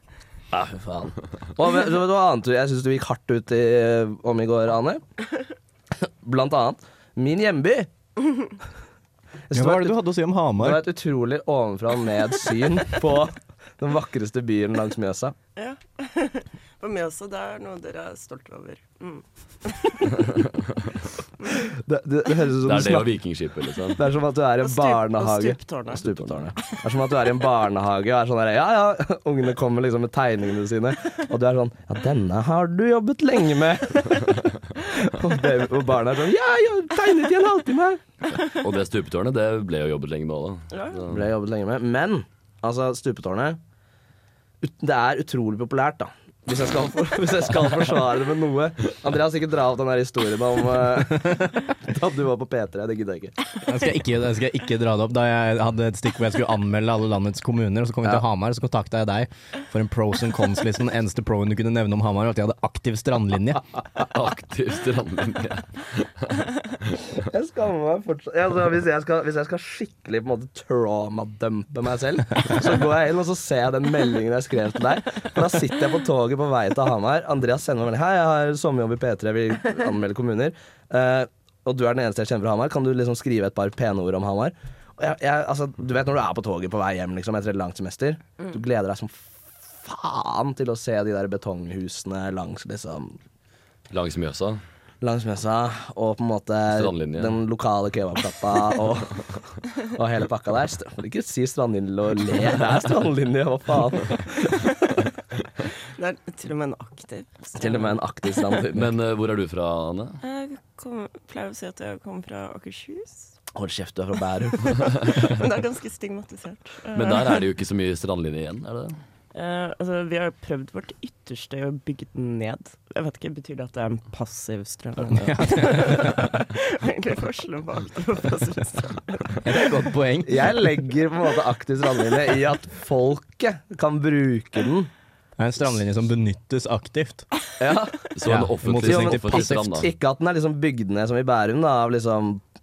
Ja, fy faen. Og vet du hva annet du- jeg syns du gikk hardt ut i, om i går, Ane? Blant annet min hjemby. Ja, hva var det du hadde å si om Hamar? Det var et utrolig ovenfra og ned-syn på den vakreste byen langs Mjøsa. Ja. For meg også, det er noe dere er stolte over. Mm. Det, det, det høres ut som du Det er det og snakker- vikingskipet, liksom. Det er som at du er i Og en stup- barnehage. og stuptårnet. Og stuptårnet. Det er som at du er i en barnehage og er sånn der, ja ja, ungene kommer liksom med tegningene sine, og du er sånn ja, denne har du jobbet lenge med. og, baby, og barna er sånn ja, jeg har tegnet i en halvtime her. Og det stupetårnet, det ble jo jobbet lenge med òg, da. Ja. Ble jobbet lenge med. Men altså, stupetårnet ut- Det er utrolig populært, da. Hvis jeg, skal for, hvis jeg skal forsvare det med noe. Andreas, ikke dra opp den der historien om eh, da du var på P3. Det gidder jeg ikke. Jeg skal, ikke, jeg skal ikke dra det opp. Da jeg hadde et stikk hvor jeg skulle anmelde alle landets kommuner, og så kom vi til Hamar, så kontakta jeg deg for en pros and cons-liste. Den eneste proen du kunne nevne om Hamar, var at de hadde aktiv strandlinje. Aktiv strandlinje. Jeg skammer meg fortsatt. Ja, Altså, hvis, jeg skal, hvis jeg skal skikkelig på en måte traumadumpe meg selv, så går jeg inn og så ser jeg den meldingen jeg skrev til deg. For da sitter jeg på toget på vei til Hamar. Andreas sender meg melding. Hei, jeg har sommerjobb i P3, vi anmelder kommuner. Eh, og du er den eneste jeg kjenner fra Hamar. Kan du liksom skrive et par pene ord om Hamar? Og jeg, jeg, altså, du vet når du er på toget på vei hjem liksom, etter et langt semester. Mm. Du gleder deg som faen til å se de der betonghusene langs liksom Langs Mjøsa. langs messa, og på en måte Strandlinje. den lokale kebabsjappa og, og hele pakka der. Str- Vil ikke si strandlinje og le, det er strandlinje, hva faen? Det er til og med en aktiv. Til og med en aktiv strandlinje. Men eh, hvor er du fra, Anne? Jeg kom, pleier å si at jeg kommer fra Akershus. Hold kjeft, du er fra Bærum. Men det er ganske stigmatisert. Men der er det jo ikke så mye strandlinje igjen, er det det? Eh, altså, vi har prøvd vårt ytterste å bygge den ned. Jeg vet ikke, Betyr det at det er en passiv strøm? Ja. Egentlig forskjellen på aktiv og passiv strøm. Jeg legger på en måte aktiv strandlinje i at folket kan bruke den. Det er en strandlinje som benyttes aktivt. Ja. Så en Ja, offentlig mot- Jo, men offentlig passivt. strand, da. Ikke at den er liksom bygd ned som i Bærum, da, av liksom